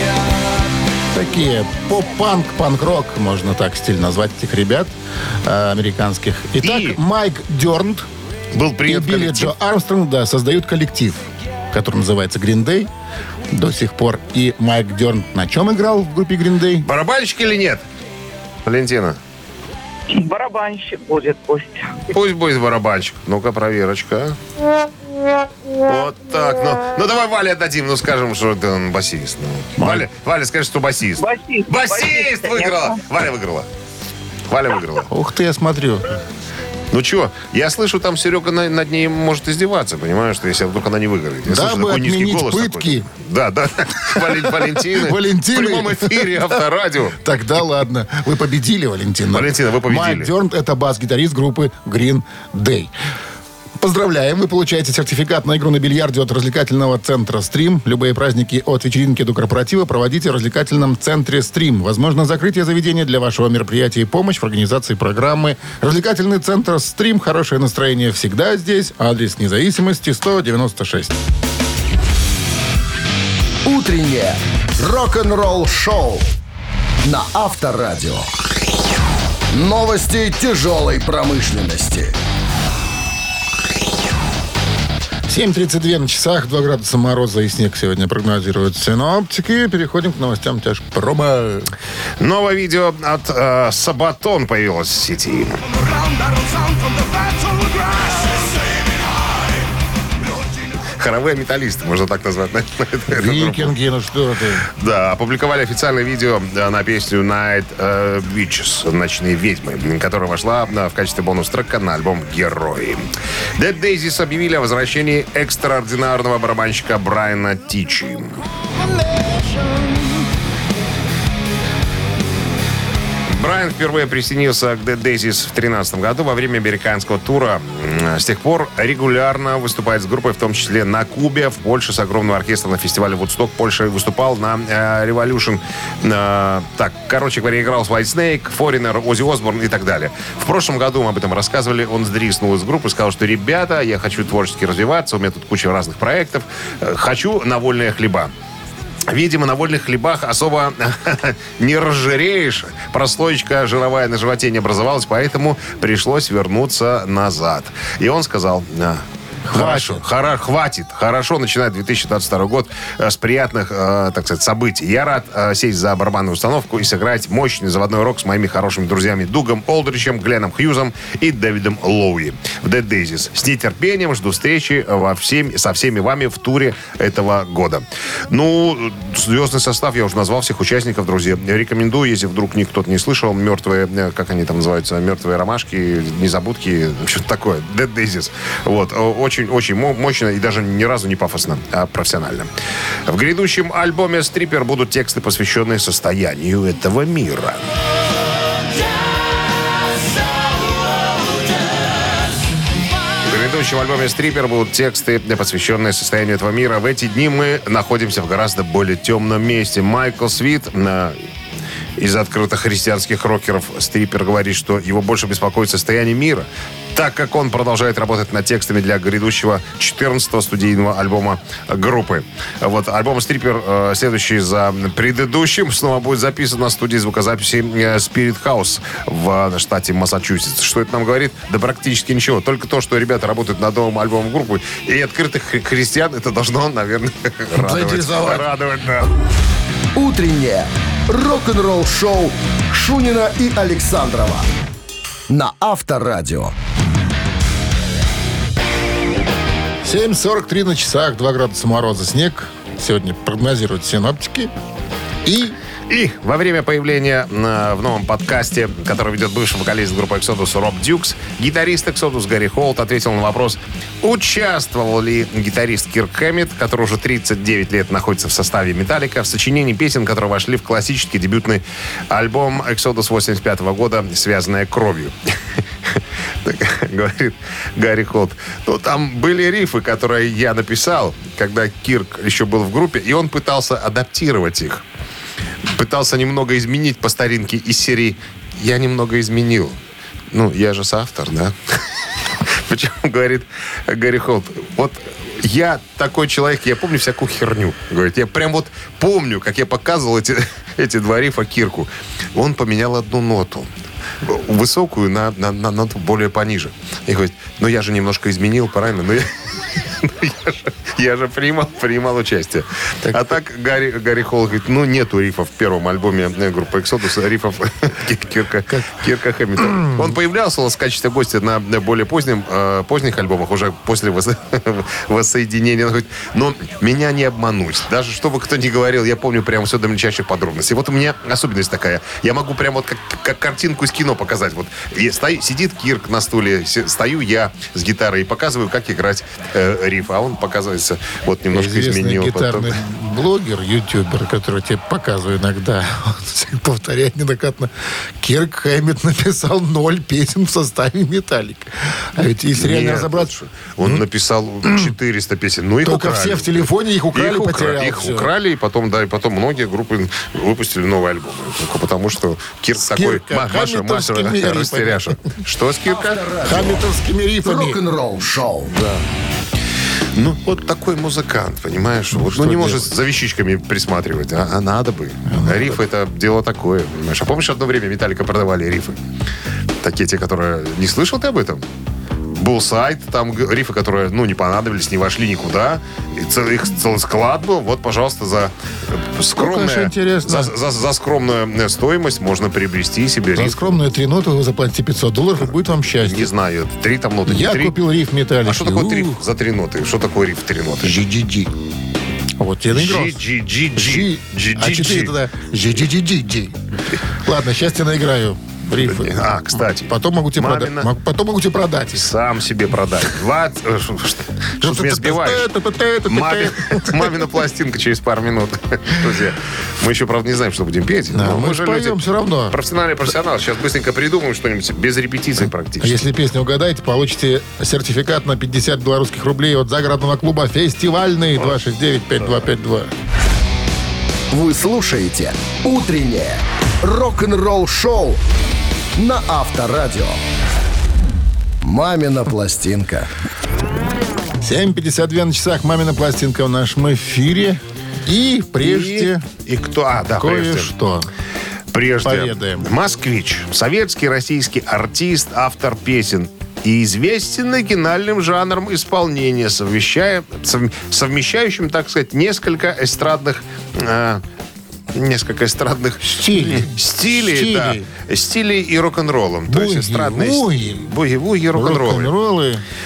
Такие поп-панк, панк-рок, можно так стиль назвать этих ребят э, американских. Итак, И- Майк Дернт Был и принят Билли коллектив. Джо Армстронг, да, создают коллектив, который называется Green Day до сих пор. И Майк Дернт на чем играл в группе Green Day? Барабанщик или нет? Валентина. Барабанщик будет пусть. Пусть будет барабанщик. Ну-ка, проверочка. Вот так. Ну, ну давай Вале отдадим. Ну скажем, что это он басист. Ну. Валя, Валя, скажи, что басист. Басист. Басист Басист, выиграла. Валя выиграла. Валя выиграла. Ух ты, я смотрю. Ну что, я слышу, там Серега на- над ней может издеваться, понимаешь, что если вдруг она не выиграет. Я слышу Дабы такой низкий голос пытки. такой. Да, да. Вален- Валентины. Валентины. В прямом эфире Авторадио. Тогда ладно. Вы победили, Валентина. Валентина, вы победили. Майк Дернт – это бас-гитарист группы Green Day. Поздравляем! Вы получаете сертификат на игру на бильярде от развлекательного центра «Стрим». Любые праздники от вечеринки до корпоратива проводите в развлекательном центре «Стрим». Возможно, закрытие заведения для вашего мероприятия и помощь в организации программы. Развлекательный центр «Стрим». Хорошее настроение всегда здесь. Адрес независимости 196. Утреннее рок-н-ролл-шоу на Авторадио. Новости тяжелой промышленности. 7.32 на часах, 2 градуса мороза и снег сегодня прогнозируют синоптики. Переходим к новостям тяжпрома. Новое видео от э, Сабатон появилось в сети. Хоровые металлисты, можно так назвать. Викинги, ну что ты. Да, опубликовали официальное видео на песню Night э, Witches, «Ночные ведьмы», которая вошла в качестве бонус-трека на альбом «Герои». Dead Daisies объявили о возвращении экстраординарного барабанщика Брайана Тичи. Брайан впервые присоединился к Dead Daisies в 2013 году во время американского тура. С тех пор регулярно выступает с группой, в том числе на Кубе, в Польше с огромным оркестром на фестивале Вудсток. Польша выступал на э, Revolution. Э, так, короче говоря, играл с White Snake, Foreigner, Оззи Осборн и так далее. В прошлом году мы об этом рассказывали. Он сдриснул из группы, сказал, что ребята, я хочу творчески развиваться, у меня тут куча разных проектов. Э, Хочу на вольные хлеба. Видимо, на вольных хлебах особо не разжиреешь. Прослоечка жировая на животе не образовалась, поэтому пришлось вернуться назад. И он сказал... «А, Хорошо, хора- хватит. Хорошо начинает 2022 год э, с приятных, э, так сказать, событий. Я рад э, сесть за барабанную установку и сыграть мощный заводной рок с моими хорошими друзьями Дугом Олдричем, Гленном Хьюзом и Дэвидом Лоуи в Dead Daisies. С нетерпением жду встречи во всем, со всеми вами в туре этого года. Ну, звездный состав я уже назвал всех участников, друзья. Рекомендую, если вдруг никто не слышал, мертвые, э, как они там называются, мертвые ромашки, незабудки, что-то такое. Dead Daisies. Вот. Очень, очень мо- мощно и даже ни разу не пафосно, а профессионально. В грядущем альбоме «Стрипер» будут тексты, посвященные состоянию этого мира. В грядущем альбоме «Стрипер» будут тексты, посвященные состоянию этого мира. В эти дни мы находимся в гораздо более темном месте. Майкл Свит из открытых христианских рокеров Стрипер говорит, что его больше беспокоит состояние мира. так как он продолжает работать над текстами для грядущего 14-го студийного альбома группы. Вот альбом «Стрипер», э, следующий за предыдущим, снова будет записан на студии звукозаписи э, Spirit House в штате Массачусетс. Что это нам говорит? Да практически ничего. Только то, что ребята работают над новым альбомом группы и открытых хри- христиан, это должно, наверное, радовать. Радовать, да. Утреннее рок-н-ролл-шоу Шунина и Александрова на Авторадио. 7.43 на часах, 2 градуса мороза, снег. Сегодня прогнозируют синоптики. И И во время появления э, в новом подкасте, который ведет бывший вокалист группы Exodus Роб Дюкс, гитарист Exodus Гарри Холт ответил на вопрос, участвовал ли гитарист Кирк Хэммит, который уже 39 лет находится в составе Металлика, в сочинении песен, которые вошли в классический дебютный альбом Exodus 85 года «Связанная кровью». Говорит Гарри Холт. Ну, там были рифы, которые я написал, когда Кирк еще был в группе, и он пытался адаптировать их пытался немного изменить по старинке из серии «Я немного изменил». Ну, я же соавтор, да? Почему, говорит Гарри Холт, вот я такой человек, я помню всякую херню. Говорит, я прям вот помню, как я показывал эти, эти два рифа Кирку. Он поменял одну ноту. Высокую на, на, на ноту более пониже. И говорит, ну я же немножко изменил, правильно? Ну, я, ну, я же, я же принимал, принимал участие. а так Гарри, Гарри Холл говорит, ну нету рифов в первом альбоме э, группы Exodus, рифов Кирка, Кирка Хэммита. Он появлялся у нас в качестве гостя на более позднем, э, поздних альбомах, уже после вос- воссоединения. Он говорит, но меня не обмануть. Даже что бы кто ни говорил, я помню прямо все до мельчайших подробностей. Вот у меня особенность такая. Я могу прям вот как, как картинку из кино показать. Вот стою- сидит Кирк на стуле, стою я с гитарой и показываю, как играть э, риф. А он показывается, вот немножко изменил. гитарный потом. блогер, ютубер, который тебе показываю иногда, он повторяет неоднократно, Кирк Хэммит написал ноль песен в составе Металлика. А ведь если реально Нет, разобраться, Он написал 400 песен. Ну, их только украли. все в телефоне, их украли, их, укра- потерял. их всё. украли, и потом, да, и потом многие группы выпустили новый альбом. Только потому, что Кирк такой Кирка, ма- Маша, Маша растеряша. Что с Кирка? Хаммитовскими рифами. Рок-н-ролл-шоу. Ну, вот такой музыкант, понимаешь? вот, ну, не может делать? за вещичками присматривать, а, а надо бы. Риф это дело такое, понимаешь? А помнишь, одно время Металлика продавали рифы? Такие те, которые... Не слышал ты об этом? Был сайт, там рифы, которые, ну, не понадобились, не вошли никуда. И цел- их целый склад был. Вот, пожалуйста, за э, интересно. За, за- за скромную э, стоимость можно приобрести себе За риф. скромные три ноты вы заплатите 500 долларов, и будет вам Не счастье. знаю, три там ноты, не Я три. купил риф Металлики. А что такое три за три ноты? Что такое риф три ноты? GGG. Вот тебе наиграл. G-G-G-G. G. А четыре тогда GGGG. Ладно, счастье наиграю. Рифы. А, кстати. Потом могу тебе продать. Мамина- Мог- Потом могу тебе продать. Сам себе продай. Два... э, Что ты меня сбиваешь? Мами- Мамина пластинка через пару минут. Друзья, мы еще, правда, не знаем, что будем петь. Мы же люди все равно. Профессиональный профессионал. Сейчас быстренько придумаем что-нибудь без репетиций практически. Если песню угадаете, получите сертификат на 50 белорусских рублей от загородного клуба «Фестивальный» 269-5252. Вы слушаете «Утреннее рок-н-ролл-шоу» на Авторадио. «Мамина пластинка». 7.52 на часах. Мамина пластинка в нашем эфире. И прежде И, и кто? А, да, прежде. кое-что. Прежде. Поведаем. Москвич. Советский, российский артист, автор песен. И известен оригинальным жанром исполнения, совмещая, сов- совмещающим, так сказать, несколько эстрадных... э, несколько эстрадных Стилей. стилей, Стилей. да, стилей и рок-н-роллом. То есть эстрадные вуги. ст- буги-вуги и рок-н-роллы. Рок-н-роллы.